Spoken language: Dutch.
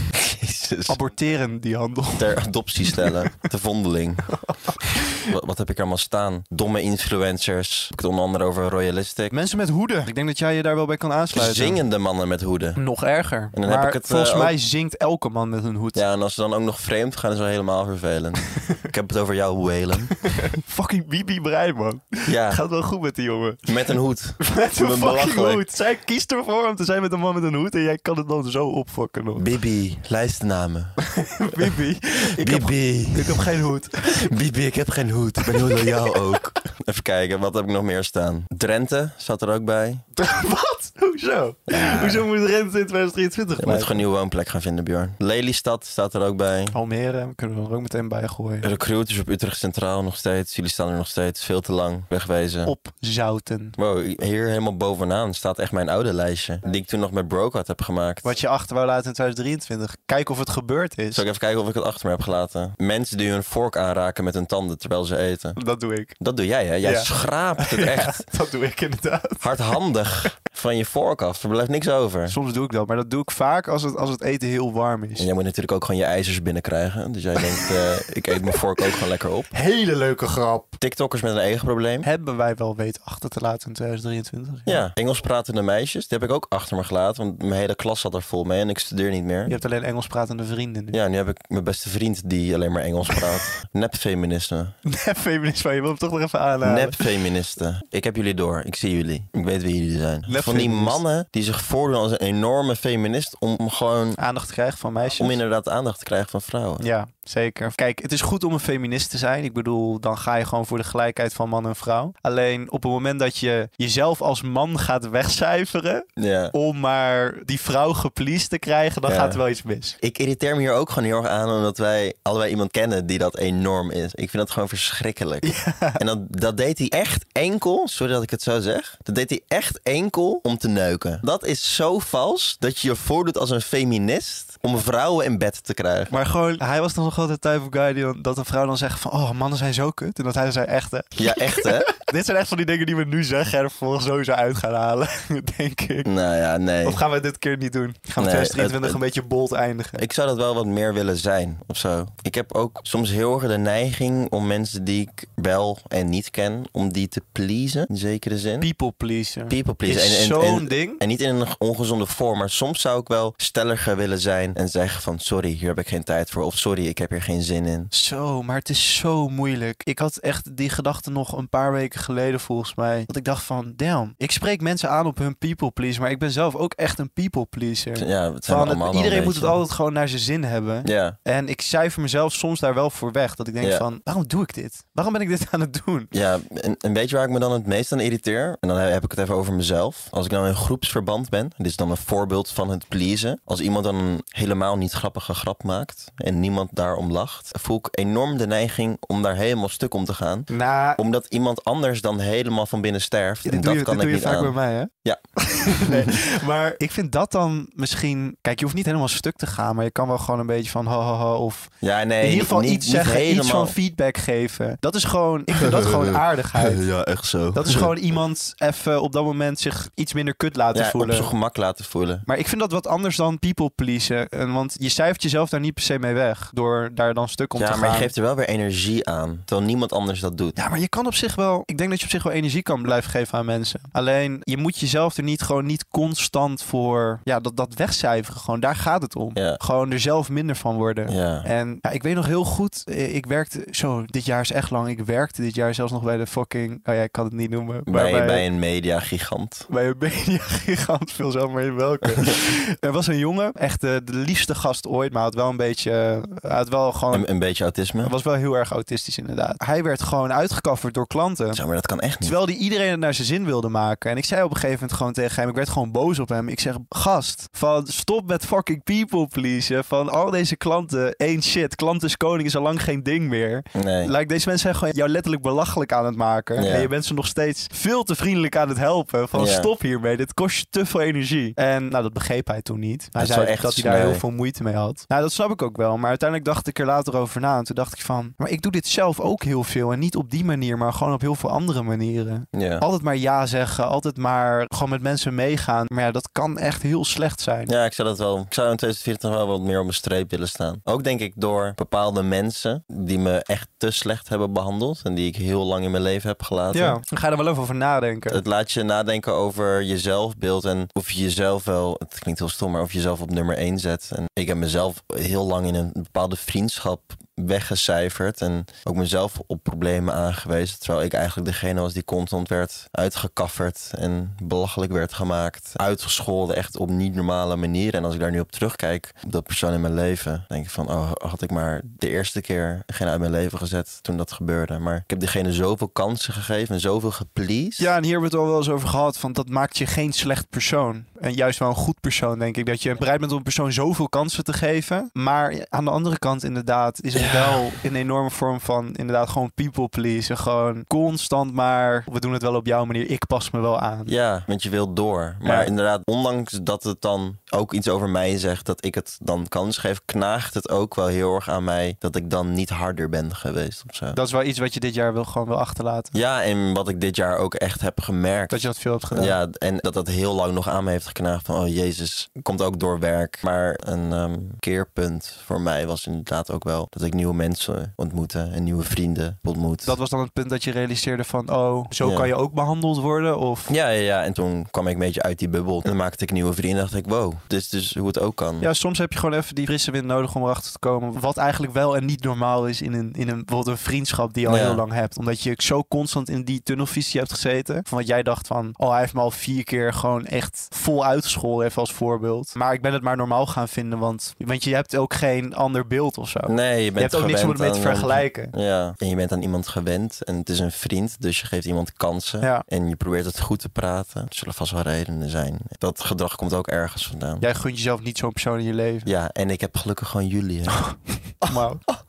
Jezus. Aborteren die handel. Ter adoptie stellen. Ter vondeling. wat, wat heb ik er allemaal staan? Domme influencers. Ik heb het onder andere over Royalistic. Mensen met hoeden. Ik denk dat jij je daar wel bij kan aansluiten. Zingende mannen met hoeden. Nog erger. En dan maar heb ik het, eh, volgens ook- mij zingt elke man met een hoed. Ja, en als ze dan ook nog vreemd gaan, is dat helemaal vervelend. ik heb het over jou, Whalen. Fucking Bibi Breiman. Ja, Gaat wel goed met die jongen. met een hoed. Met een fucking belachelijk. hoed. Zij kiest ervoor om te zijn met een man met een hoed. En jij kan het dan zo opfokken nog. Bibi, lijstnamen. Bibi. Ik heb, Bibi, ik heb geen hoed. Bibi, ik heb geen hoed. Ik ben heel loyaal ook. Even kijken, wat heb ik nog meer staan? Drenthe zat er ook bij. Wat? Hoezo? Hoezo moet Rente in 2023 Je moet blijven? gewoon een nieuwe woonplek gaan vinden, Bjorn. Lelystad staat er ook bij. Almere kunnen we er ook meteen bij gooien. Recruiters op Utrecht Centraal nog steeds. Jullie staan er nog steeds. Veel te lang. Wegwezen. Opzouten. Wow, hier helemaal bovenaan staat echt mijn oude lijstje. Die ik toen nog met Brokat heb gemaakt. Wat je achter wou laten in 2023. Kijk of het gebeurd is. Zal ik even kijken of ik het achter me heb gelaten? Mensen die hun vork aanraken met hun tanden terwijl ze eten. Dat doe ik. Dat doe jij, hè? Jij Ja. schraapt het echt Dat doe ik inderdaad. hardhandig van je vork af. Er blijft niks over. Soms doe ik dat, maar dat doe ik vaak als het, als het eten heel warm En is. jij moet natuurlijk ook gewoon je ijzers binnenkrijgen. Dus jij denkt, eh, ik eet mijn vork ook gewoon lekker op. Hele leuke grap. TikTokkers met een egenprobleem. Hebben wij wel weten achter te laten in 2023? Ja, Engels pratende meisjes. Die heb ik ook achter me gelaten. Want mijn hele klas zat er vol mee en ik studeer niet meer. Je hebt alleen Engels pratende vrienden nu. Ja, nu heb ik mijn beste vriend die alleen maar Engels praat. Nepfeministen. Nep feminist, maar je wil hem toch nog even aanhalen. Nepfeministen. Ik heb jullie door. Ik zie jullie. Ik weet wie jullie zijn. Nep van die feminist. mannen die zich voordoen als een enorme feminist om gewoon Aandacht krijgt van meisjes. om inderdaad aandacht te krijgen van vrouwen. Ja, zeker. Kijk, het is goed om een feminist te zijn. Ik bedoel, dan ga je gewoon voor de gelijkheid van man en vrouw. Alleen op het moment dat je jezelf als man gaat wegcijferen Ja. om maar die vrouw gepleased te krijgen, dan Ja. gaat er wel iets mis. Ik irriteer me hier ook gewoon heel erg aan, omdat wij allebei iemand kennen die dat enorm is. Ik vind dat gewoon verschrikkelijk. En dat, dat deed hij echt enkel, sorry dat ik het zo zeg, dat deed hij echt enkel om te neuken. Dat is zo vals dat je je voordoet als een feminist om vrouwen in bed te krijgen. Maar gewoon, hij was dan nog altijd de type of guy die dan- dat een vrouw dan zegt van, oh, mannen zijn zo kut. En dat hij dan zei, echt hè. Ja, echt hè? Dit zijn echt van die dingen die we nu zeggen en er vervolgens sowieso uit gaan halen, denk ik. Nou ja, nee. Of gaan we dit keer niet doen? Gaan we Nee, 2023 het- een beetje bold eindigen? Ik zou dat wel wat meer willen zijn of zo. Ik heb ook soms heel erg de neiging om mensen die ik wel en niet ken, om die te pleasen in zekere zin. People pleaser. People pleasen. En- is en- en- zo'n ding. En niet in een ongezonde vorm, maar soms zou ik wel stelliger willen zijn en zeggen van sorry, hier heb ik geen tijd voor. Of sorry, ik heb hier geen zin in. Zo, maar het is zo moeilijk. Ik had echt die gedachte nog een paar weken geleden volgens mij. Dat ik dacht van, damn, ik spreek mensen aan op hun people please, maar ik ben zelf ook echt een people pleaser. Ja, het zijn Van we het- allemaal wel een iedereen moet het beetje. altijd gewoon naar zijn zin hebben. Ja, En ik cijfer mezelf soms daar wel voor weg. Dat ik denk Ja. van, waarom doe ik dit? Waarom ben ik dit aan het doen? ja en, en weet je waar ik me dan het meest aan irriteer? En dan heb ik het even over mezelf. Als ik dan in groepsverband ben, dit is dan een voorbeeld van het pleasen. Als iemand dan een helemaal niet grappige grap maakt en niemand daarom lacht, voel ik enorm de neiging om daar helemaal stuk om te gaan Nou, omdat iemand anders dan helemaal van binnen sterft. en dit dat doe je, kan dit ik doe je niet vaak aan. bij mij, hè? Ja. nee, maar ik vind dat dan misschien... Kijk, je hoeft niet helemaal stuk te gaan, maar je kan wel gewoon een beetje van ho, ho, ho of Ja, nee. in ieder geval niet, iets niet zeggen, helemaal. iets van feedback geven. Dat is gewoon, ik vind dat gewoon aardigheid. Ja, echt zo. Dat is gewoon iemand even op dat moment zich iets minder kut laten ja, op voelen. zijn gemak laten voelen. Maar ik vind dat wat anders dan people pleasen. En Want je cijfert jezelf daar niet per se mee weg door daar dan stuk om ja, te maar gaan. je geeft er wel weer energie aan. Terwijl niemand anders dat doet. Ja, maar je kan op zich wel. Ik denk dat je op zich wel energie kan blijven geven aan mensen. Alleen je moet jezelf er niet gewoon niet constant voor. Ja, dat, dat wegcijferen gewoon. Daar gaat het om. Ja. Gewoon er zelf minder van worden. Ja. En ja, ik weet nog heel goed, eh, ik werkte, zo, dit jaar is echt lang. Ik werkte dit jaar zelfs nog bij de fucking, oh ja, ik kan het niet noemen. maar Bij, bij een media gigant. bij een media-gigant, veel zo maar in welke. er was een jongen, echt eh, de liefste gast ooit, maar had wel een beetje, eh, had wel gewoon, Een, een beetje autisme. was wel heel erg autistisch inderdaad. Hij werd gewoon uitgekafferd door klanten. Zo, maar dat kan echt niet. Terwijl die iedereen het naar zijn zin wilde maken. En ik zei op een gegeven moment gewoon tegen hem, ik werd gewoon boos op hem. Ik zeg, gast, van stop met fucking people pleasen. Van al deze klanten, één shit. Klant is koning is al lang geen ding meer. Nee. Like, deze mensen zijn gewoon jou letterlijk belachelijk aan het maken. Ja. En je bent ze nog steeds veel te vriendelijk aan het helpen. Van Ja. stop hiermee, dit kost je te veel energie. En nou, dat begreep hij toen niet. Hij is zei wel echt dat hij daar sneu. heel veel moeite mee had. Nou, dat snap ik ook wel. Maar uiteindelijk dacht ik er later over na. En toen dacht ik van, maar ik doe dit zelf ook heel veel. En niet op die manier, maar gewoon op heel veel andere manieren. Ja. Altijd maar ja zeggen, altijd maar gewoon met mensen meegaan. Maar ja, dat kan echt heel slecht zijn. Ja, ik zou dat wel. Ik zou in 2024 wel wat meer op mijn streep willen staan. Ook denk ik door bepaalde mensen die me echt te slecht hebben behandeld. En die ik heel lang in mijn leven heb gelaten. Ja, dan ga je er wel even over nadenken. Het laat je nadenken over je zelfbeeld en of je jezelf wel, het klinkt heel stom, maar of je jezelf op nummer 1 zet. En ik heb mezelf heel lang in een bepaalde vriendschap weggecijferd en ook mezelf op problemen aangewezen. Terwijl ik eigenlijk degene was die constant werd uitgekafferd en belachelijk werd gemaakt. Uitgescholden, echt op niet normale manieren. En als ik daar nu op terugkijk, op dat persoon in mijn leven, denk ik van, oh, had ik maar de eerste keer geen uit mijn leven gezet toen dat gebeurde. Maar ik heb diegene zoveel kansen gegeven en zoveel gepleased. Ja, en hier hebben we het al wel eens over gehad. Van dat maakt je geen slecht persoon. En juist wel een goed persoon, denk ik. Dat je bereid bent om een persoon zoveel kansen te geven. Maar aan de andere kant, inderdaad, is het wel een enorme vorm van inderdaad gewoon people pleasen. Gewoon constant maar. We doen het wel op jouw manier. Ik pas me wel aan. Ja, want je wilt door. Maar Ja. inderdaad, ondanks dat het dan ook iets over mij zegt, dat ik het dan kans geef, knaagt het ook wel heel erg aan mij dat ik dan niet harder ben geweest of zo. Dat is wel iets wat je dit jaar wil, gewoon wil achterlaten. Ja, en wat ik dit jaar ook echt heb gemerkt. Dat je dat veel hebt gedaan. Ja, en dat dat heel lang nog aan me heeft geknaagd van, oh jezus, komt ook door werk. Maar een ehm, keerpunt voor mij was inderdaad ook wel dat ik nieuwe mensen ontmoeten en nieuwe vrienden ontmoet. Dat was dan het punt dat je realiseerde van, oh, zo Ja. kan je ook behandeld worden? Of... Ja, ja, ja. En toen kwam ik een beetje uit die bubbel. En dan maakte ik nieuwe vrienden. En dacht ik, wow, dit is dus hoe het ook kan. Ja, soms heb je gewoon even die frisse wind nodig om erachter te komen. Wat eigenlijk wel en niet normaal is in een, in een, bijvoorbeeld een vriendschap die je al Ja. heel lang hebt. Omdat je zo constant in die tunnelvisie hebt gezeten. Van wat jij dacht van, oh hij heeft me al vier keer gewoon echt vol uitgescholden, even als voorbeeld. Maar ik ben het maar normaal gaan vinden, want, want je hebt ook geen ander beeld of zo. Nee, je bent Oh. je hebt ook niks om gewend het mee te aan- eh, vergelijken. Ja, en je bent aan iemand gewend en het is een vriend, dus je geeft iemand kansen. Ja. En je probeert het goed te praten. Er zullen vast wel redenen zijn. Dat gedrag komt ook ergens vandaan. Ja, Jij gunt jezelf niet zo'n persoon in je leven. en ik heb gelukkig gewoon jullie. hè. Oh, Oh. Wauw.